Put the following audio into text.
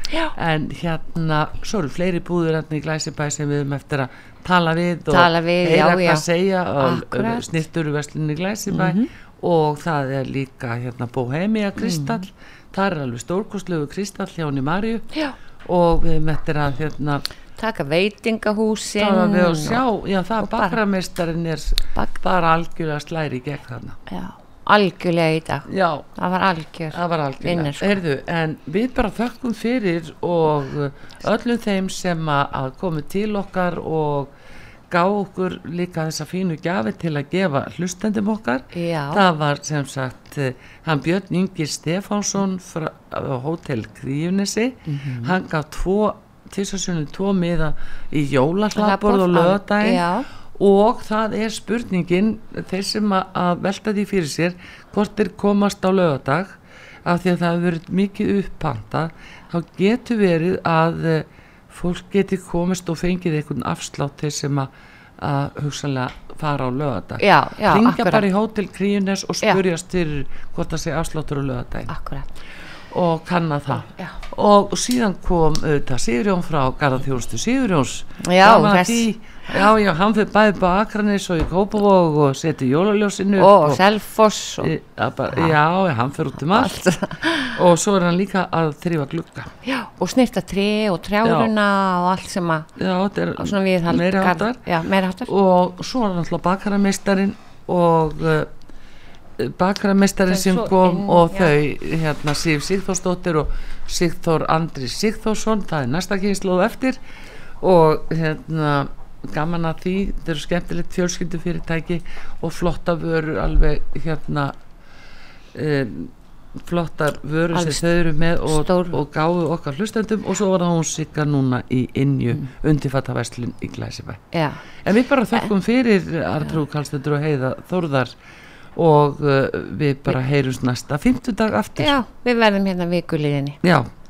Já. en hérna svo eru fleiri búður hérna í Glæsibæ sem við erum eftir að tala við og Tala við, heyra já, hvað já. segja um, Akkúrat. Mhm. snitturuverslinni Glæsibæ og það er líka hérna Bohemia Kristall það er alveg stórkostlegu Kristall hjá henni Marju Já. og við mettir að hérna Taka veitingahúsin. tala við og sjá, já það og bara- bakrameistarin er bak bara algjörlega slæri í gegn þarna Já, algjörlega í dag. Já. Það var algjör. Það var algjörlega. Vinnur, sko. Heyrðu, en við bara þökkum fyrir og uh, öllum þeim sem að að komu til okkar og gá okkur líka þessa fínu gjafi til að gefa hlustendum okkar. Já. Það var sem sagt uh, hann Björn Ingi Stefánsson frá uh, Hótel Kríunesi. Mhm. Hann gaf tvo, tísasunni tvo miða í jólahlaðborð Hlaðborð, og al- lögadaginn já. og það er spurningin þeir sem að- að velta því fyrir sér hvort þeir komast á lögadag af því að það hefur verið mikið uppanta þá getur verið að eh, fólk geti komist og fengið einhvern afslátt þeir sem að, að hugsanlega fara á lögadag Já, já, Hringja akkurat. bara í hótel Kríunes og spurjast fyrir hvort það sé afsláttur á lögadaginn Akkurat og kanna það og síðan kom auðvitað Sigurjón frá Garðarþjónustu Sigurjóns Já, Gaman að hress. því. já, já, hann fyrir bæði bara Akranis og í Kópavog og seti jólaljósinu Eh, Og Selfoss og- Já, hann fyrir út um allt og svo er hann líka að þrýfa glugga Já, og snirta tré og trjáruna og allt sem að Já, þetta er og svona viðhald meiri garð- háttar. Já, meira háttar og svo er náttúrulega bakarameistarinn og uh, bakarameistarinn Það er sem svo kom inn- og já. þau hérna Sif Sigþórsdóttir og Sigþór Andri Sigþórsson það er næsta kynnslóð eftir og hérna gaman að því, þetta eru skemmtilegt fjölskyldufyrirtæki og flotta vörur alveg hérna um, flottar vörur Alveg sem þau eru með og, og gáðu okkar hlustendum og svo var það hún sigga núna í innju mm. undirfatta verslun í Glæsibæ Já. en við bara þökkum fyrir Artrú Kallstundur og Heiða Þórðar og uh, við bara heyrums næsta fimmtudag aftur Já, við verðum hérna vikuliðinni Já.